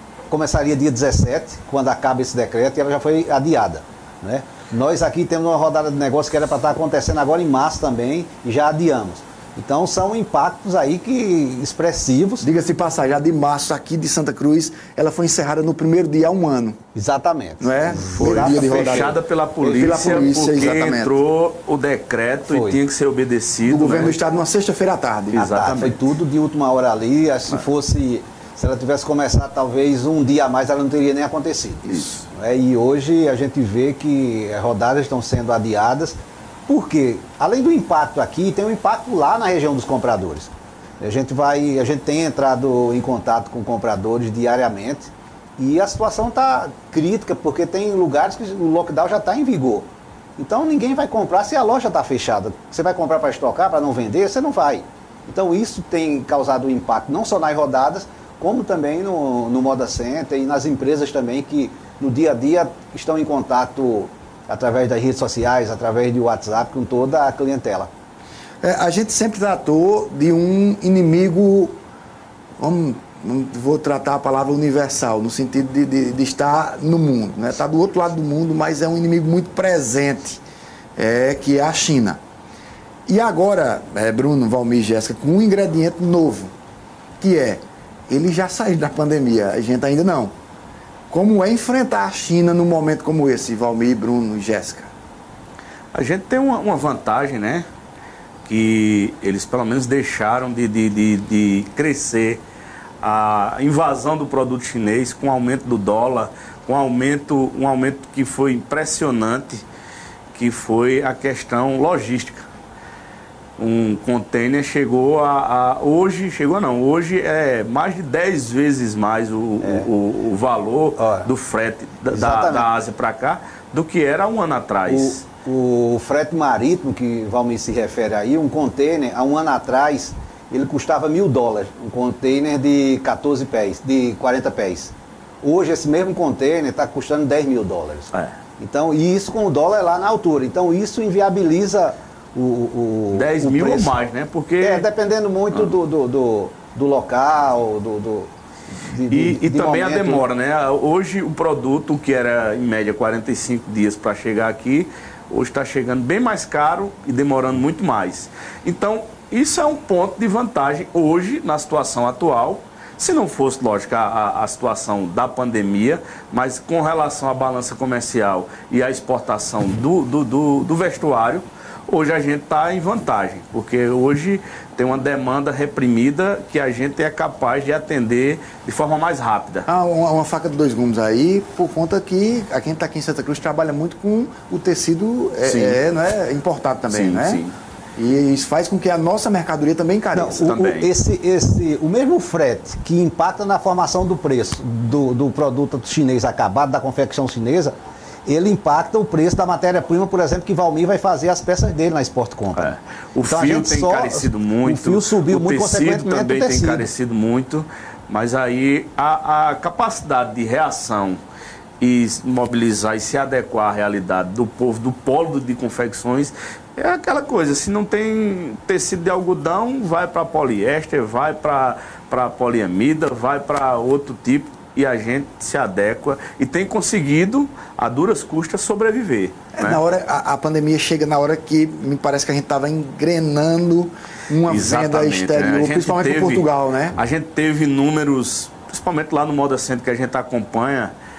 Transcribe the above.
começaria dia 17, quando acaba esse decreto, e ela já foi adiada. Né? Nós aqui temos uma rodada de negócio que era para estar acontecendo agora em março também, e já adiamos. Então são impactos aí que expressivos. Diga-se passagem, a de março aqui de Santa Cruz, ela foi encerrada no primeiro dia há um ano. Exatamente. Não é? Foi dia de fechada pela polícia, pela polícia porque exatamente. entrou o decreto foi. e tinha que ser obedecido. O governo né? do estado numa sexta-feira à tarde. Exatamente. Tarde, foi tudo de última hora ali. Se fosse se ela tivesse começado talvez um dia a mais, ela não teria nem acontecido. Isso. É, e hoje a gente vê que rodadas estão sendo adiadas, porque além do impacto aqui, tem um impacto lá na região dos compradores. A gente vai, a gente tem entrado em contato com compradores diariamente e a situação está crítica, porque tem lugares que o lockdown já está em vigor. Então ninguém vai comprar se a loja está fechada. Você vai comprar para estocar, para não vender? Você não vai. Então isso tem causado um impacto não só nas rodadas, como também no, no Moda Center e nas empresas também que no dia a dia estão em contato através das redes sociais, através do WhatsApp com toda a clientela. É, a gente sempre tratou de um inimigo, vamos, vou tratar a palavra universal, no sentido de, de, de estar no mundo, né? Está do outro lado do mundo, mas é um inimigo muito presente, é, que é a China. E agora, é, Bruno, Valmir e Jéssica, com um ingrediente novo, que é ele já saiu da pandemia, a gente ainda não. Como é enfrentar a China num momento como esse, Valmir, Bruno, Jéssica? A gente tem uma, uma, vantagem, né? Que eles pelo menos deixaram de, de, de, de crescer a invasão do produto chinês com o aumento do dólar, com aumento, um aumento que foi impressionante, que foi a questão logística um container chegou a, a, Hoje, chegou não, hoje é mais de 10 vezes mais o, é. o, o, valor do frete da, da Ásia para cá do que era um ano atrás. O, o frete marítimo que Valmir se refere aí, um container, há um ano atrás, ele custava mil dólares, um container de 14 pés, de 40 pés. Hoje esse mesmo container está custando 10 mil dólares. É. Então, e isso com o dólar lá na altura. Então isso inviabiliza o, o 10 o mil preço. ou mais, né? Porque... É, dependendo muito ah. do, do, do, do, local, do... do de, de, e, e de também momento. a demora, né? Hoje o produto, que era em média 45 dias para chegar aqui, hoje está chegando bem mais caro e demorando muito mais. Então, isso é um ponto de vantagem hoje, na situação atual. Se não fosse, lógico, a, a, situação da pandemia, mas com relação à balança comercial e à exportação do, do, do, do vestuário, Hoje a gente está em vantagem, porque hoje tem uma demanda reprimida que a gente é capaz de atender de forma mais rápida. Ah, uma, uma faca de dois gumes aí, por conta que a quem está aqui em Santa Cruz trabalha muito com o tecido é, é, não é, importado também, sim, né? Sim. E isso faz com que a nossa mercadoria também careça. Não, o, também. O, esse, esse, o mesmo frete que impacta na formação do preço do, do produto chinês acabado, da confecção chinesa, ele impacta o preço da matéria-prima, por exemplo, que Valmir vai fazer as peças dele na Sport Company. É. O então, fio tem só, encarecido muito. O fio subiu o muito, tecido também tem encarecido muito. Mas aí a, a capacidade de reação e mobilizar e se adequar à realidade do povo, do polo de confecções, é aquela coisa, se não tem tecido de algodão, vai para poliéster, vai para poliamida, vai para outro tipo e a gente se adequa e tem conseguido, a duras custas, sobreviver. É, né? Na hora, a, a, pandemia chega na hora que me parece que a gente estava engrenando uma Exatamente, venda exterior, né? principalmente teve, Portugal, né? A gente teve números, principalmente lá no Moda Center que a gente acompanha,